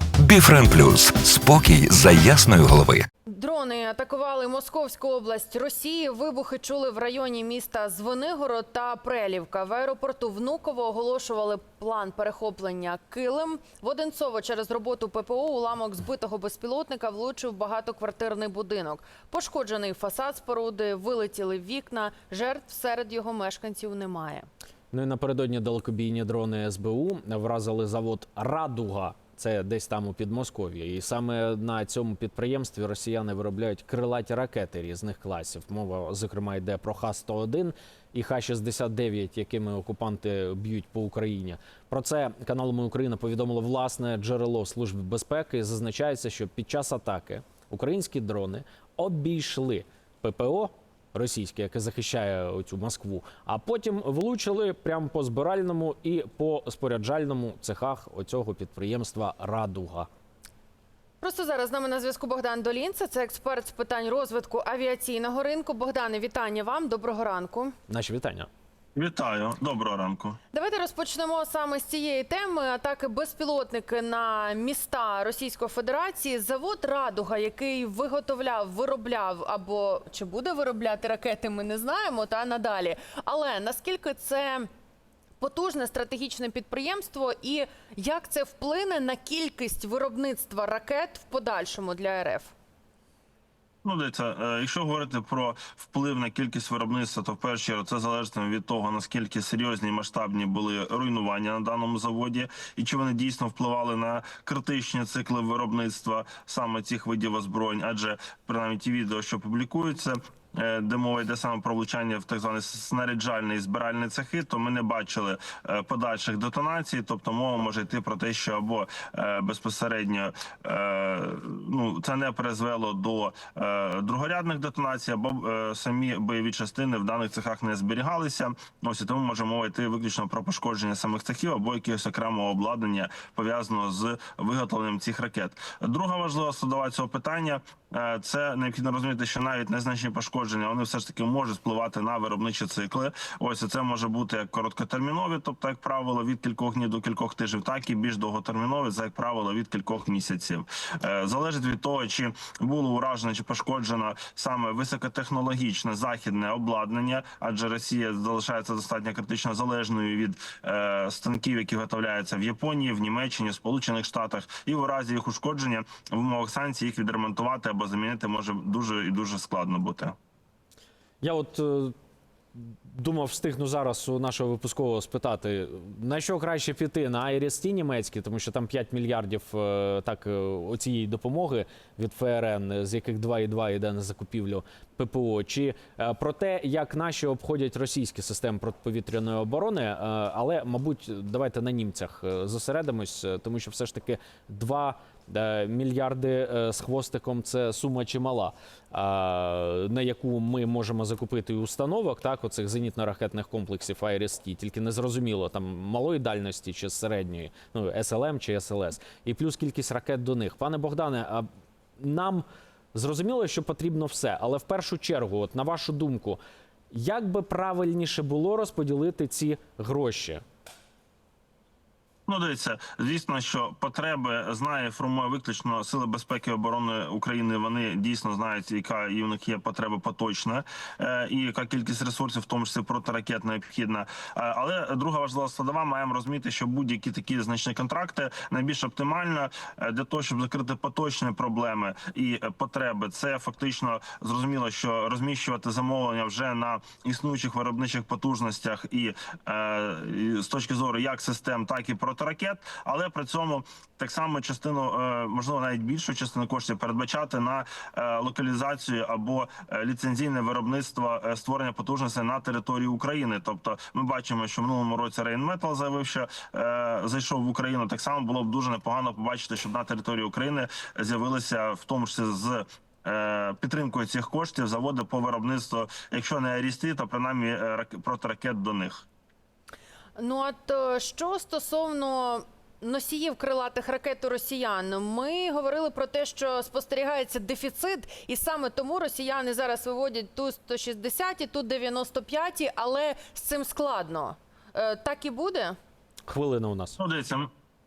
Біфрен Плюс спокій за ясної голови. Дрони атакували Московську область Росії. Вибухи чули в районі міста Звенигород та Прелівка. В аеропорту Внуково оголошували план перехоплення Килим. В Одинцово через роботу ППО уламок збитого безпілотника влучив багатоквартирний будинок. Пошкоджений фасад споруди, вилетіли вікна. Жертв серед його мешканців немає. Ну і напередодні далекобійні дрони СБУ вразили завод Радуга. Це десь там у Підмосков'ї. І саме на цьому підприємстві росіяни виробляють крилаті ракети різних класів. Мова, зокрема, йде про Х-101 і Х-69, якими окупанти б'ють по Україні. Про це каналу «Ми Україна повідомило власне джерело Служби безпеки. Зазначається, що під час атаки українські дрони обійшли ППО російське, яке захищає оцю Москву, а потім влучили прямо по збиральному і по споряджальному цехах оцього підприємства Радуга. Просто зараз з нами на зв'язку Богдан Долінце. Це експерт з питань розвитку авіаційного ринку. Богдане, вітання вам. Доброго ранку. Наші вітання. Вітаю, доброго ранку. Давайте розпочнемо саме з цієї теми атаки безпілотники на міста Російської Федерації. Завод Радуга, який виготовляв, виробляв або чи буде виробляти ракети, ми не знаємо та надалі. Але наскільки це потужне стратегічне підприємство, і як це вплине на кількість виробництва ракет в подальшому для РФ? Ну, дивіться, е, якщо говорити про вплив на кількість виробництва, то в першу чергу це залежатиме від того, наскільки серйозні і масштабні були руйнування на даному заводі, і чи вони дійсно впливали на критичні цикли виробництва саме цих видів озброєнь, адже принаймні ті відео, що публікуються. Е, Де мова йде саме про влучання в так званий снаряджальний збиральний цехи, то ми не бачили е, подальших детонацій. Тобто мова може йти про те, що або е, безпосередньо ну це не призвело до другорядних детонацій, або самі бойові частини в даних цехах не зберігалися. Ось і тому може мова йти виключно про пошкодження самих цехів або якогось окремого обладнання пов'язаного з виготовленням цих ракет. Друга важлива складова цього питання це необхідно розуміти, що навіть незначні пошкодження вони все ж таки можуть впливати на виробничі цикли. Ось це може бути як короткотермінові, тобто, як правило, від кількох днів до кількох тижнів, так і більш довготермінові, це як правило від кількох місяців. Е, Залежить від того, чи було уражено чи пошкоджено саме високотехнологічне західне обладнання, адже Росія залишається достатньо критично залежною від е, станків, які виготовляються в Японії, в Німеччині, Сполучених Штатах, і в разі їх ушкодження в умовах санкцій їх відремонтувати або замінити може дуже і дуже складно бути. Я от е, думав, встигну зараз у нашого випускового спитати, на що краще піти на IRST німецькі, тому що там 5 мільярдів е, так е, оцієї допомоги від ФРН, з яких 2,2 йде на закупівлю ППО, чи е, про те, як наші обходять російські системи протиповітряної оборони, але мабуть, давайте на німцях зосередимось, тому що все ж таки 2 е, мільярди е, з хвостиком це сума чимала, на яку ми можемо закупити установок, так, оцих зенітно-ракетних комплексів IRST, тільки не зрозуміло там малої дальності чи середньої, ну СЛМ чи СЛС, і плюс кількість ракет до них. Пане Богдане, а нам зрозуміло, що потрібно все, але в першу чергу, от на вашу думку, як би правильніше було розподілити ці гроші? Ну, дивіться, звісно, що потреби знає формує виключно сили безпеки і оборони України. Вони дійсно знають, яка і в них є потреба поточна, е, і яка кількість ресурсів, в тому числі протиракет, необхідна. Е, але друга важлива складова, маємо розуміти, що будь-які такі значні контракти найбільш оптимально е, для того, щоб закрити поточні проблеми і потреби. Це фактично зрозуміло, що розміщувати замовлення вже на існуючих виробничих потужностях і, і з точки зору як систем, так і протиракет, але при цьому так само частину, е, можливо, навіть більшу частину коштів передбачати на е, локалізацію або е, ліцензійне виробництво створення потужностей на території України. Тобто, ми бачимо, що в минулому році Rheinmetall заявив, що зайшов в Україну. Так само було б дуже непогано побачити, щоб на території України з'явилися в тому числі з. Підтримкою цих коштів заводи по виробництву, якщо не арісти, то принаймні рак- протиракет до них. Ну от е, що стосовно носіїв крилатих ракет у росіян, ми говорили про те, що спостерігається дефіцит, і саме тому росіяни зараз виводять ту 160 ту 95 але з цим складно. Е, Так і буде? Хвилина у нас. Ну, дивіться,